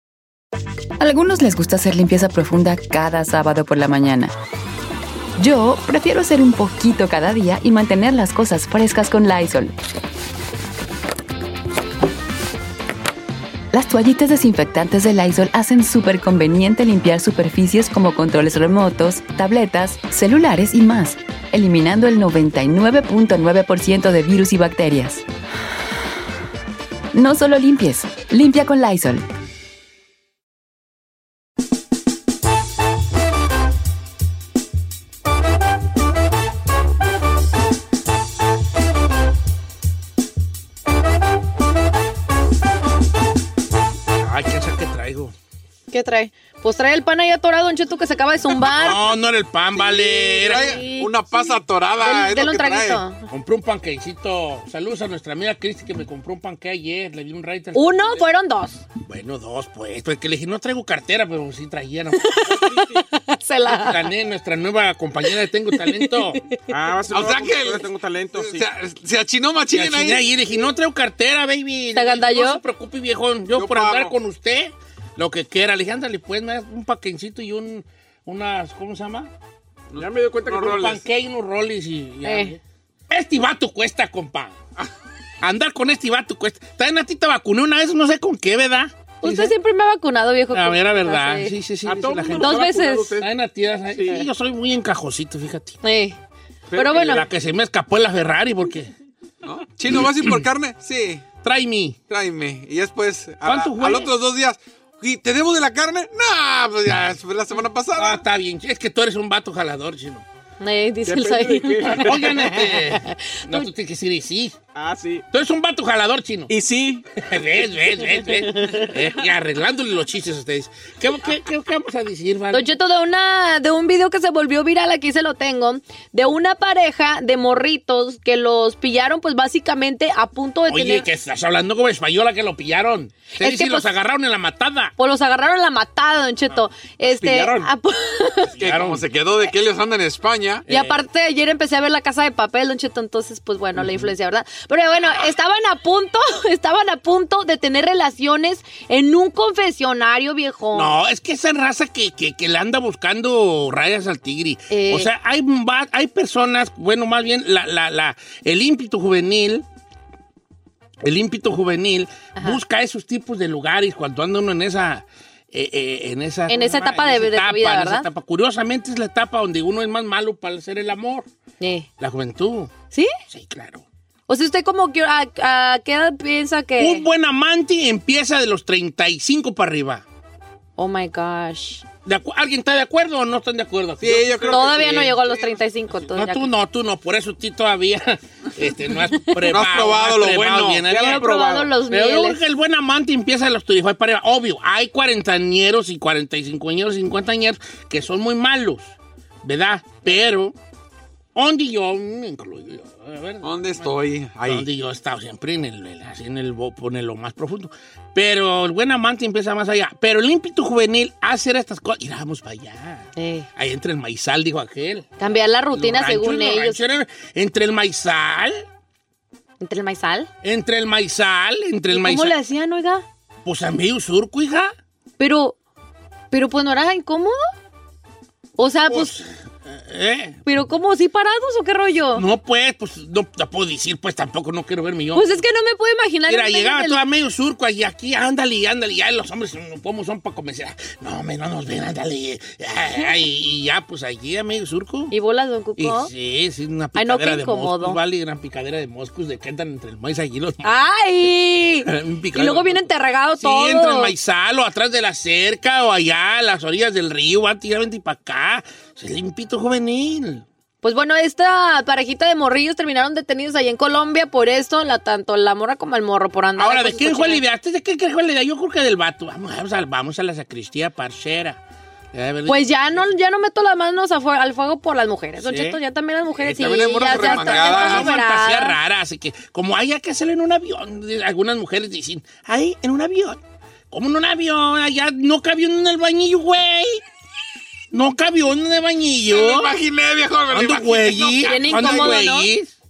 Algunos les gusta hacer limpieza profunda cada sábado por la mañana. Yo prefiero hacer un poquito cada día y mantener las cosas frescas con Lysol. Las toallitas desinfectantes de Lysol hacen súper conveniente limpiar superficies como controles remotos, tabletas, celulares y más, eliminando el 99.9% de virus y bacterias. No solo limpies, limpia con Lysol. Ay, ¿quién sabe qué traigo? ¿Qué trae? Pues trae el pan ahí atorado, Don Cheto, que se acaba de zumbar. No, no era el pan, vale. Era- Sí. Una pasa atorada. Del- es dele lo un que trae. traguito. Compré un panquecito. Saludos a nuestra amiga Cristi que me compró un panque ayer. Le di un writer. Uno, fueron dos. Bueno, dos, pues. Porque le dije, no traigo cartera, pero sí traía. ¿no? Se la... Gané nuestra nueva compañera de Tengo Talento. Ah, va a ser O una sea que- computadora, tengo talento, sí. Se, se achinó Y machín al final ahí. ayer le dije, no traigo cartera, baby. ¿Te agandalló? No se preocupe, viejón. Yo, Yo por andar pago. con usted, lo que quiera. Le dije, ándale, pues, me das un paquencito y un... Unas, ¿cómo se llama? Ya me doy cuenta que No, tú- Un panque y unos roles y... ya. Eh. Este vato cuesta, compa. Andar con este vato cuesta. También a ti te vacuné una vez, no sé con qué, ¿verdad? Usted siempre me ha vacunado, viejo. A ver, la Ah, verdad. No sé. Sí, sí, sí. A dice todo la mundo gente. Dos lo va a curar veces. usted. Ay, Matías, ay, Sí. ay, yo soy muy encajosito, fíjate. Eh. Pero bueno, La que se me escapó es la Ferrari porque... ¿no? Chino, ¿vas a ir por carne? Sí, Try me. tráeme. Y después, a- ¿Cuánto fue? al otros dos días, ¿y te debo de la carne? No, pues ya fue la semana Ah, pasada. está bien. Es que tú eres un vato jalador, chino. eh, dice el Depende de Zahir. qué. Oigan, este... No, tú tienes que decir y sí. Ah, sí. Tú eres un vato jalador, chino. Y sí, ves, ves, ves, ves. Eh, y arreglándole los chistes a ustedes. ¿Qué, qué, qué- qué vamos a decir, vale? Don Cheto, de, una, de un video que se volvió viral, aquí se lo tengo, de una pareja de morritos que los pillaron, pues básicamente a punto de Oye, tener. que estás hablando como española que lo pillaron. Se Es dice que, los pues, agarraron en la matada. Pues los agarraron la matada, Don Cheto. este, pillaron. a pu- Que como se quedó de que ellos andan en España. Eh, Y aparte, ayer empecé a ver la casa de papel, Don Cheto, entonces, pues bueno, la influencia, ¿verdad? Pero bueno, estaban a punto, estaban a punto de tener relaciones en un confesionario, viejo. No, es que esa raza que, que, que le anda buscando rayas al tigre. Eh. O sea, hay, va- hay personas, bueno, más bien la, la, la, el ímpetu juvenil. El ímpetu juvenil busca esos tipos de lugares cuando anda uno en esa. eh, eh, en esa, En esa ¿cómo se etapa llama? de- En esa de tu vida, en esa ¿verdad? etapa. Curiosamente es la etapa donde uno es más malo para hacer el amor. Eh, La juventud. ¿Sí? Sí, claro. O sea, usted como que a, a qué edad piensa que. Un buen amante empieza de los 35 para arriba. Oh my gosh. ¿De acu- ¿Alguien está de acuerdo o no están de acuerdo? Sí, yo creo Todavía que no sí. llegó a los 35. No, todavía. tú no, tú no. Por eso tú todavía este, no has probado. probado lo bueno. bien, ¿eh? Ya bien. Ya he probado los Pero yo creo mieles. que el buen amante empieza a los turijoy para arriba. Obvio, hay cuarentañeros y cuarentacincuañeros y cincuentañeros que son muy malos, ¿verdad? Pero, donde yo me incluyo, a ver, ¿Dónde estoy? Ahí. donde yo he estado siempre en el, en- así en el, bo- en lo más profundo. Pero el buen amante empieza más allá. Pero el ímpetu juvenil hacer estas cosas. Y vamos para allá. Eh, Ahí entre el maizal, dijo aquel. cambiar la rutina Los según ranchos, los ellos. ranchos eran entre el maizal, Entre el maizal. entre el maizal, entre el ¿Y maizal. ¿Cómo le hacían, oiga? Pues a medio surco, hija. Pero. Pero pues no era incómodo. O sea, pues. ¿Eh? ¿Pero cómo? ¿Sí parados o qué rollo? No, pues, pues no te puedo decir, pues tampoco no quiero verme yo. Pues es que no me puedo imaginar. Mira, en medio llegaba del- todo a medio surco y aquí, ándale, y ándale, ya los hombres no podemos son para comenzar. No, hombre, no nos ven, ándale. Ay, ay, y ya, pues allí a medio surco. ¿Y bolas, don Cuco? Y sí, sí, una Ay, no, picadera qué de incómodo. moscos, vale, una picadera de moscos de que andan entre el maíz allí los ¡Ay! Un y picado. luego viene enterregado Sí, todo. entre el maizal o atrás de la cerca o allá, a las orillas del río, antes ya vente para acá. Es limpito juvenil. Pues bueno, esta parejita de morrillos terminaron detenidos allá en Colombia por esto, la, tanto la morra como el morro por andar. Ahora, con ¿de sus quién fue la cochinas. idea? ¿Este ¿De quién fue la idea? Yo creo que del vato. Vamos, vamos a, vamos a la sacristía parcera. Ya, ¿verdad? Pues ya no, ya no meto las manos a fue- al fuego por las mujeres. Don Sí. Eh, Cheto, ya también las mujeres Sí, sí, también hay morras ya se hasta- ya remangadas. están Ah, es una fantasía liberadas. rara, así que como hay que hacerlo en un avión, algunas mujeres dicen, ay, en un avión. Como en un avión, allá no cabió en el bañillo, güey. No cabió en el bañillo. Me lo imaginé, viejo. Me lo Ando imaginé. güey. Bien Ando incómodo, ¿no? güey.